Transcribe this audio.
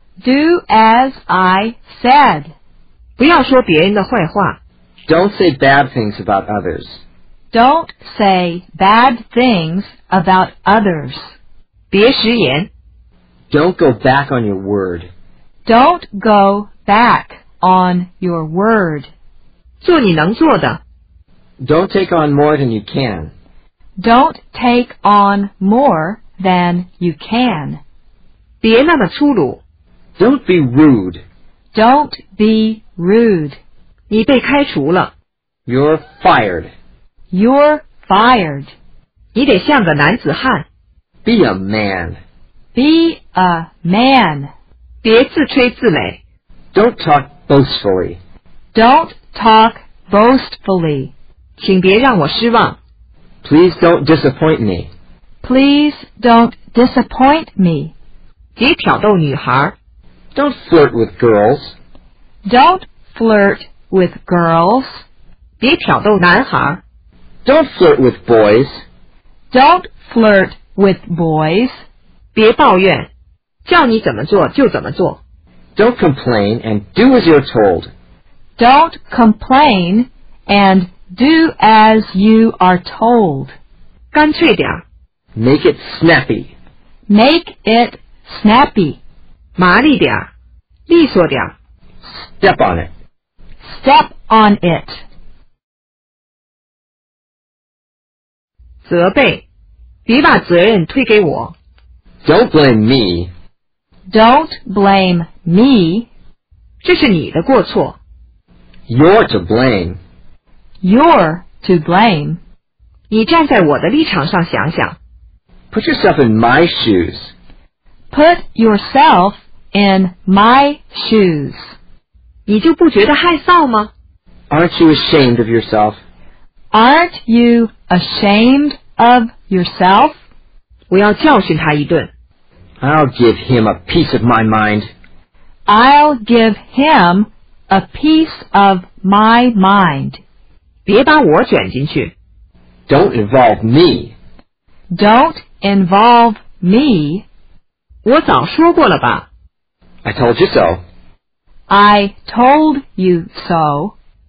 Do as I said. 不要说别人的坏话， Don't say bad things about others. Don't say bad things about others. 别食言， Don't go back on your word. Don't go back on your word. 做你能做的， Don't take on more than you can. Don't take on more than you can. 别那么粗鲁。 Don't be rude. Don't be rude. 你被开除了， You're fired. You're fired. 你得像个男子汉， Be a man. Be a man. 别自吹自擂， Don't talk boastfully. Don't talk boastfully. 请别让我失望。 Please don't disappoint me. Please don't disappoint me. 别挑逗女孩儿， Don't flirt with girls. Don't flirt with girls. 别挑逗男孩儿， Don't flirt with boys. Don't flirt with boys. 别抱怨，叫你怎么做就怎么做。 Don't complain and do as you're told. Don't complain and do as you are told. 干脆点儿， Make it snappy. Make it snappy. 麻利点儿，利索点儿。 Step on it. Step on it. 责备，别把责任推给我， Don't blame me. Don't blame me. 这是你的过错。 You're to blame. You're to blame. 你站在我的立场上想想， Put yourself in my shoes. Put yourself in my shoes. 你就不觉得害臊吗？ Aren't you ashamed of yourself? Aren't you ashamed of yourself? 我要教训他一顿。 I'll give him a piece of my mind. I'll give him a piece of my mind. 别把我卷进去， Don't involve me. Don't involve me. 我早说过了吧？ I told you so. I told you so.